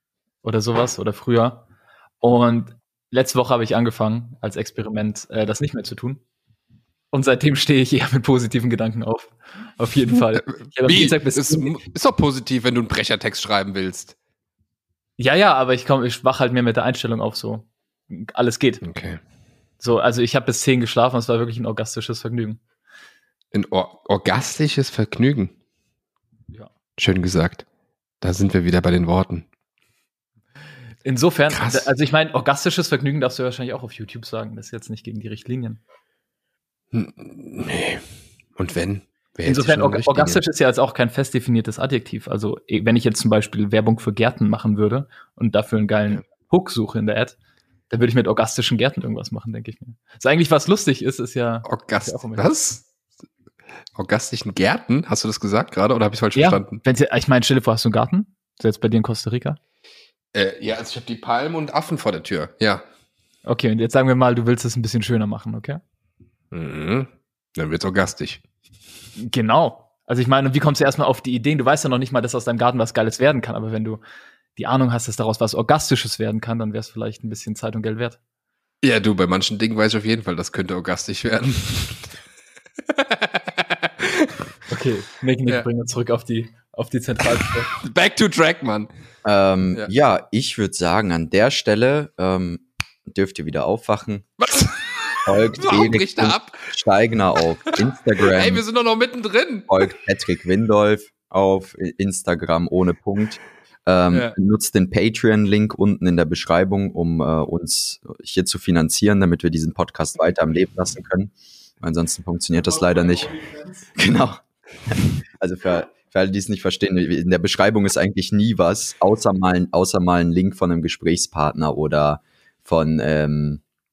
oder sowas oder früher. Und letzte Woche habe ich angefangen, als Experiment äh, das nicht mehr zu tun. Und seitdem stehe ich eher mit positiven Gedanken auf. Auf jeden Fall. Am Wie? Bis- Ist, ist doch positiv, wenn du einen Brechertext schreiben willst. ja, ja, aber ich komme, ich wach halt mehr mit der Einstellung auf, so alles geht. Okay. So, also ich habe bis zehn geschlafen, es war wirklich ein orgastisches Vergnügen. Ein or orgastisches Vergnügen. Ja. Schön gesagt. Da sind wir wieder bei den Worten. Insofern, Krass. also ich meine, orgastisches Vergnügen darfst du wahrscheinlich auch auf YouTube sagen. Das ist jetzt nicht gegen die Richtlinien. Hm, Nee. Und wenn? Wer Insofern, org orgastisch ist ja jetzt auch kein fest definiertes Adjektiv. Also, eh, wenn ich jetzt zum Beispiel Werbung für Gärten machen würde und dafür einen geilen Hook suche in der Ad, dann würde ich mit orgastischen Gärten irgendwas machen, denke ich mir. Das ist eigentlich, was lustig ist, ist ja. Orgast Ja, auch immer. was? Orgastischen Gärten? Hast du das gesagt gerade oder habe ich falsch Ja, verstanden? wenn ich meine, stell dir vor, hast du einen Garten? Ist jetzt bei dir in Costa Rica? Äh, ja, also ich habe die Palmen und Affen vor der Tür. Ja. Okay, und jetzt sagen wir mal, du willst es ein bisschen schöner machen, okay? Mhm. Dann wird's orgastisch. Genau. Also ich meine, wie kommst du erstmal auf die Ideen? Du weißt ja noch nicht mal, dass aus deinem Garten was Geiles werden kann, aber wenn du die Ahnung hast, dass daraus was Orgastisches werden kann, dann wäre es vielleicht ein bisschen Zeit und Geld wert. Ja, du, bei manchen Dingen weiß ich auf jeden Fall, das könnte orgastisch werden. Okay, Nick, Nick, Ja. bringen wir zurück auf die, auf die Zentralstelle. Back to track, Mann. Ähm, Ja. ja. ich würde sagen, an der Stelle ähm, dürft ihr wieder aufwachen. Was? Folgt Warum bricht er ab? Steigner auf Instagram. Ey, wir sind doch noch mittendrin. folgt Patrick Windolf auf Instagram ohne Punkt. Ähm, Ja. Nutzt den Patreon-Link unten in der Beschreibung, um äh, uns hier zu finanzieren, damit wir diesen Podcast weiter am Leben lassen können. Ansonsten funktioniert das leider nicht. Genau. Also für, für alle, die es nicht verstehen, in der Beschreibung ist eigentlich nie was, außer mal, ein- außer mal ein Link von einem Gesprächspartner oder von, ähm,